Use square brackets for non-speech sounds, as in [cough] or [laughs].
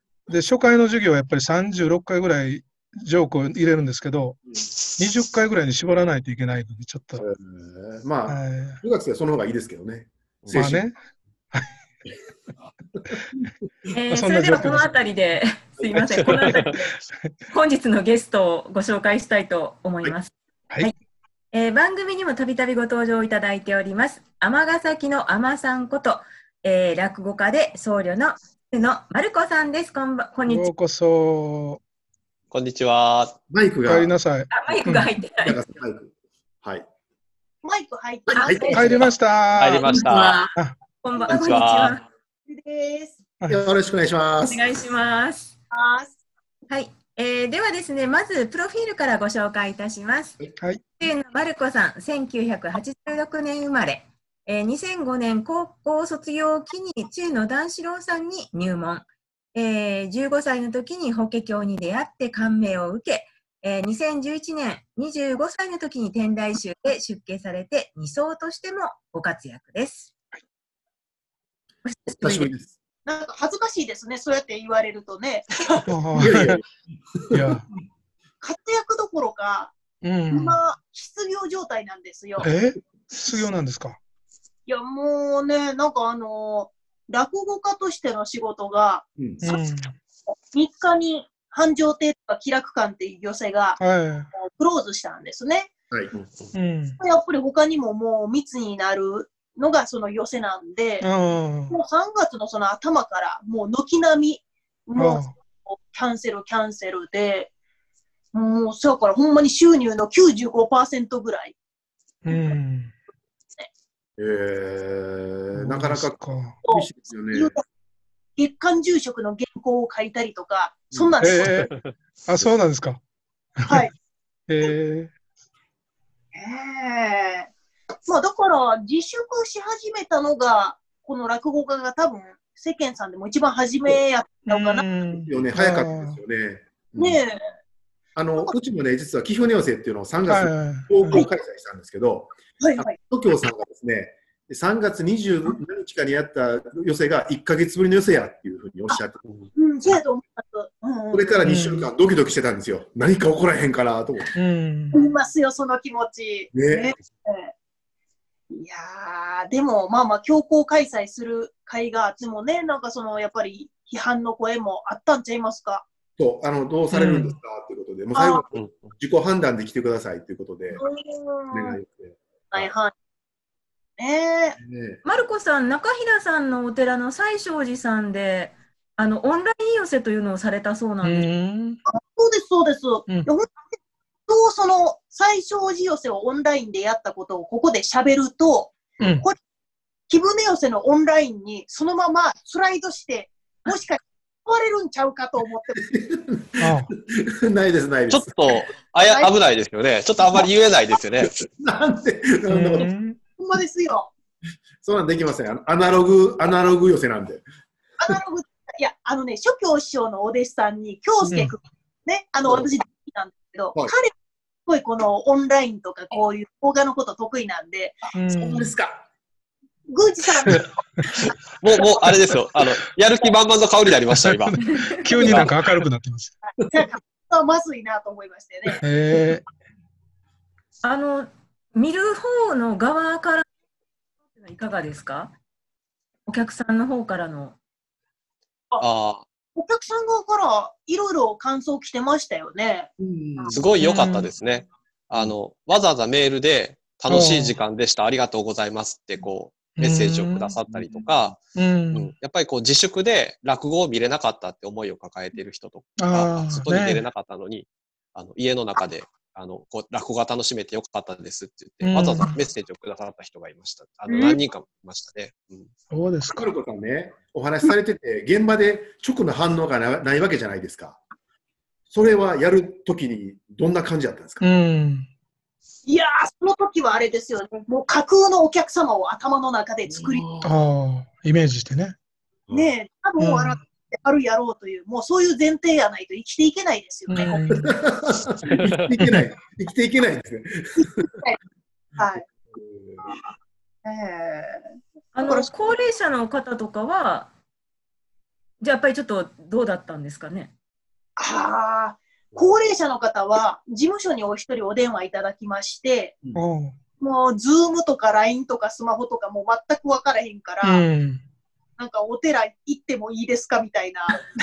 で、初回の授業はやっぱり36回ぐらいジョークを入れるんですけど、うん20回ぐらいに絞らないといけないので、ちょっと。えーまあ、はい留学生はその方がいいですけどね。精まあ神ね。えーそそんなれでは状況ですこの辺りで、すいません、この辺りで本日のゲストをご紹介したいと思います。はいえー番組にもたびたびご登場いただいております、尼崎の尼さんこと、えー落語家で僧侶の布野まる子さんです。こんばこんにちよはうこそ。こんにちは。マイクおが、帰りなさい。。あマイクが入ってない。なんかマイクはい。マイク入ってます。はい入りました。入りました。こんばんこんにちは。です。よろしくお願いしまおす。願いします。ますはい、えー、ではですね、まずプロフィールからご紹介いたします。はい。でマルコさん、1986年生まれ、えー、2005年高校卒業を機に中の段四郎さんに入門、えー、15歳の時に法華経に出会って感銘を受け、えー2011年25歳の時に天台宗で出家されて二層としてもご活躍です。久しぶりです。なんか恥ずかしいですね、そうやって言われるとね。いやいや、いや、活躍どころか、うん。今、失業状態なんですよ。え失業なんですかいや、もうね、なんかあのー落語家としての仕事が、うんうん。 3日に繁盛亭とか気楽館っていう寄席がはクローズしたんですね。はい。い。うん。やっぱり他にももう密になるのがその寄席なんで、あもう3月のその頭から、もう軒並み、もうあ。キャンセル、キャンセルで、もう、そうやから、ほんまに収入の95%ぐらい。うん。えー、なかなかか。厳しいですよね。月刊住職の原稿を書いたりとか、そんなんですよ。ええあ、そうなんですか。はい。 [laughs] ええええまあ、だから、自粛し始めたのが、この落語家が多分、世間さんでも一番初めやったのかな。うんよね、早かったですよね。うんねえ。あのうちもね、実は貴船寄せっていうのを3は月いにはい東京開催したんですけど、はいはい。東京さんがですね、3月20何日かにやった寄せが1か月ぶりの寄せやっていうふうにおっしゃって、うん、そうやと思います。うんうんそれから2週間ドキドキしてたんですよ。何か起こらへんかなと思って。うんあ。りますよ、その気持ち。ねいやー、でも、まあまあ、強行開催する会があってもね、なんかその、やっぱり批判の声もあったんちゃいますか。そうあのどうされるんですかっていうことで、もう最後、自己判断で来てくださいということで、お願いして。はいはい。ねえ、ねマルコさん、中平さんのお寺の西勝寺さんで、あのオンライン寄せというのをされたそうなんです。うん。そうです、そうです。んいや本当にどうその、最小寺寄せをオンラインでやったことをここで喋ると、うん木舟寄せのオンラインにそのままスライドして、もしかして、壊れるんちゃうかと思ってあないです、ないでちょっす。とあや危ないですよね。ちょっとあまり言えないですよね。なんで、あ。そんなことうんほんまですよ。そんなんできません。あのアナログ、アナログ寄せなんで。アナログ、いや、あのね、諸教師匠のお弟子さんに、京介君、ね、あの、はい私、好きなんですけど、はい彼、すごいこのオンラインとかこういう動画のこと得意なんで、うんすか。宮司さん、もう、もう、あれですよ。あの、やる気満々の顔になりました、今。急になんか明るくなってます。なんか、はまずいなと思いましてね。ええあの見る方の側からいかがですかお客さんの方からの。あお客さん側からいろいろ感想来てましたよね。あ、すごい良かったですね。あの、わざわざメールで、楽しい時間でした、ありがとうございますって、こう、メッセージをくださったりとか、う。うんんやっぱりこう、自粛で落語を見れなかったって思いを抱えている人とあか、あ外に出れねなかったのに、あの、家の中で、あの、こう、落語が楽しめてよかったですって言うっんて、わざわざメッセージをくださった人がいました。あうの、ん何人かいましたね。うんそうですカかル。コさんね、お話しされてて、現場で直の反応がなないわけじゃないですか。それはやるときにどんな感じだったんですか、うん。いやー、その時はあれですよね。もう架空のお客様を頭の中で作り、ああ、イメージしてね。ねえ、多分笑ってあるやろうという、もうそういう前提やないと生きていけないですようね。ん。生きていけない。生きていけないですね。はい。ええあのだから高齢者の方とかは、じゃあやっぱりちょっとどうだったんですかね。ああ、高齢者の方は、事務所にお一人お電話いただきまして、おうもう、ズームとか LINE とかスマホとかもう全く分からへんかうら、ん。なんかお寺行ってもいいですかみた [laughs] いな、